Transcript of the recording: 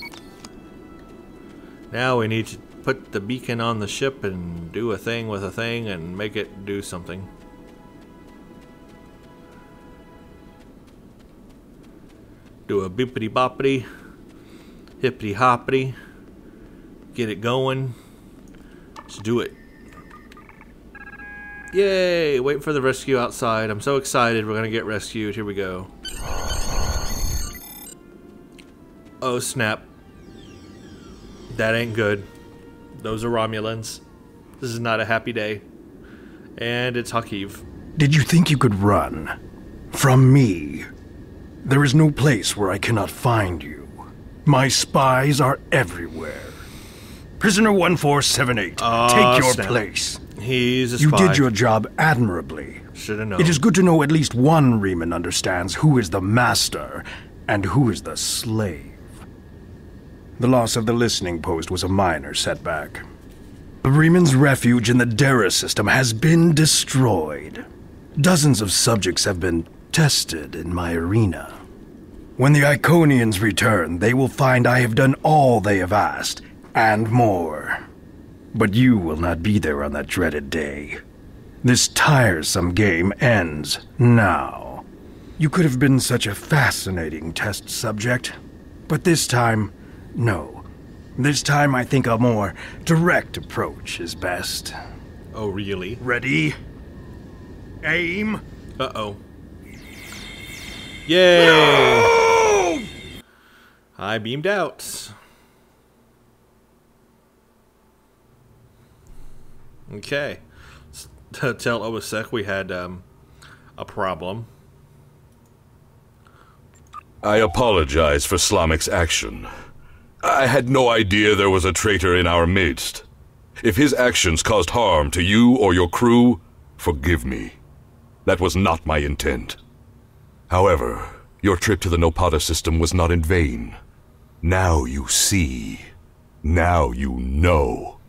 Now we need to put the beacon on the ship and do a thing with a thing and make it do something. Do a bippity boppity hippity hoppity, get it going. Let's do it. Yay! Wait for the rescue outside. I'm so excited. We're gonna get rescued. Here we go. Oh snap. That ain't good. Those are Romulans. This is not a happy day. And it's Hakeev. Did you think you could run? From me? There is no place where I cannot find you. My spies are everywhere. Prisoner 1478, Ah, take your snap. place. He's a You did your job admirably. Should have known. It is good to know at least one Reman understands who is the master and who is the slave. The loss of the listening post was a minor setback. The Reman's refuge in the Dara system has been destroyed. Dozens of subjects have been tested in my arena. When the Iconians return, they will find I have done all they have asked, and more. But you will not be there on that dreaded day. This tiresome game ends now. You could have been such a fascinating test subject. But this time, no. This time I think a more direct approach is best. oh, really? Ready? Aim. Uh oh. Yay! I beamed out. Okay. S- Tell Obisek we had um, a problem. I apologize for Slamic's action. I had no idea there was a traitor in our midst. If his actions caused harm to you or your crew, forgive me. That was not my intent. However, your trip to the Nopada system was not in vain. Now you see. Now you know.